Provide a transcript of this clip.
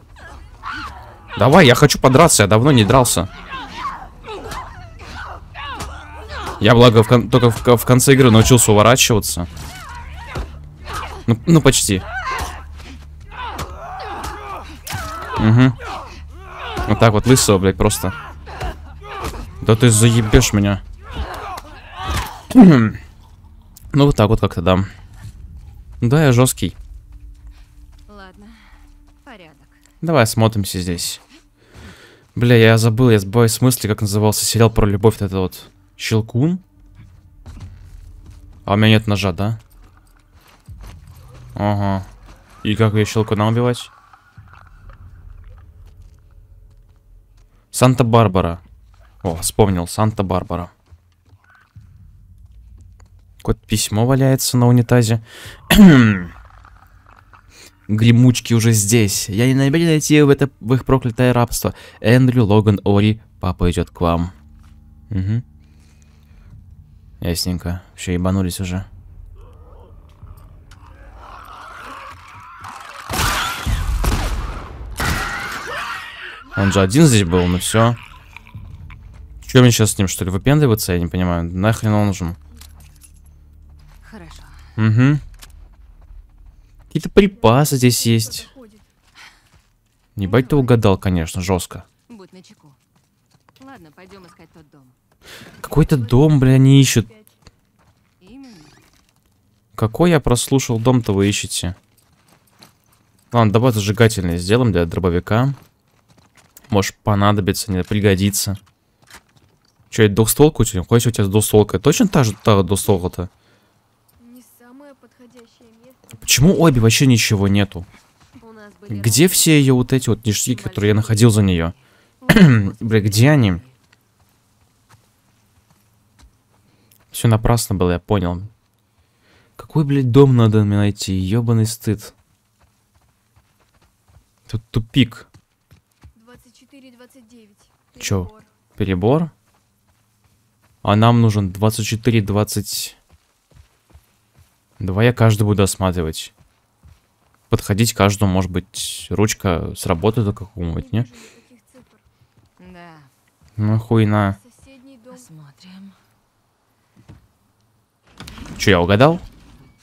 Давай, я хочу подраться, я давно не дрался. Я, благо, в кон- только в, в конце игры научился уворачиваться. Ну, ну почти. Угу. Вот так вот лысого, блядь, просто. Да ты заебешь меня. ну, вот так вот как-то, да. Да, я жесткий. Ладно, порядок. Давай смотримся здесь. Бля, я забыл, я сбавил в смысле, как назывался сериал про любовь, это вот. Щелкун? А у меня нет ножа, да? Ага. И как ее щелкуна убивать? Санта-Барбара. О, вспомнил, Санта-Барбара. Какое-то письмо валяется на унитазе. Гремучки уже здесь. Я не намерен найти в, это, в их проклятое рабство. Эндрю, Логан, Ори, папа идет к вам. Угу. Ясненько. Все, ебанулись уже. Он же один здесь был, ну все. Че мне сейчас с ним, что ли, выпендриваться? Я не понимаю. Нахрен он нужен? Хорошо. Угу. Какие-то припасы здесь есть. Заходит. Ебать ты угадал, конечно, жестко. Будь начеку. Ладно, пойдем искать тот дом. Какой-то дом, бля, они ищут. Какой я прослушал дом-то вы ищете? Ладно, давай зажигательный сделаем для дробовика. Может понадобится, не пригодится. Че, это двухстволка у тебя? Какой у тебя двухстволка? Точно та же та двухстволка-то? Почему обе вообще ничего нету? Где все ее вот эти вот ништяки, которые я находил за нее? Бля, где они? Все напрасно было, я понял. Какой, блядь, дом надо мне найти? Ёбаный стыд. Тут тупик. 24-29. Чё? Перебор. А нам нужен 24, 20... Давай я каждый буду осматривать. Подходить каждому, может быть, ручка сработает у какого-нибудь, не? Да, Ну хуйна. Посмотрим. Че, я угадал?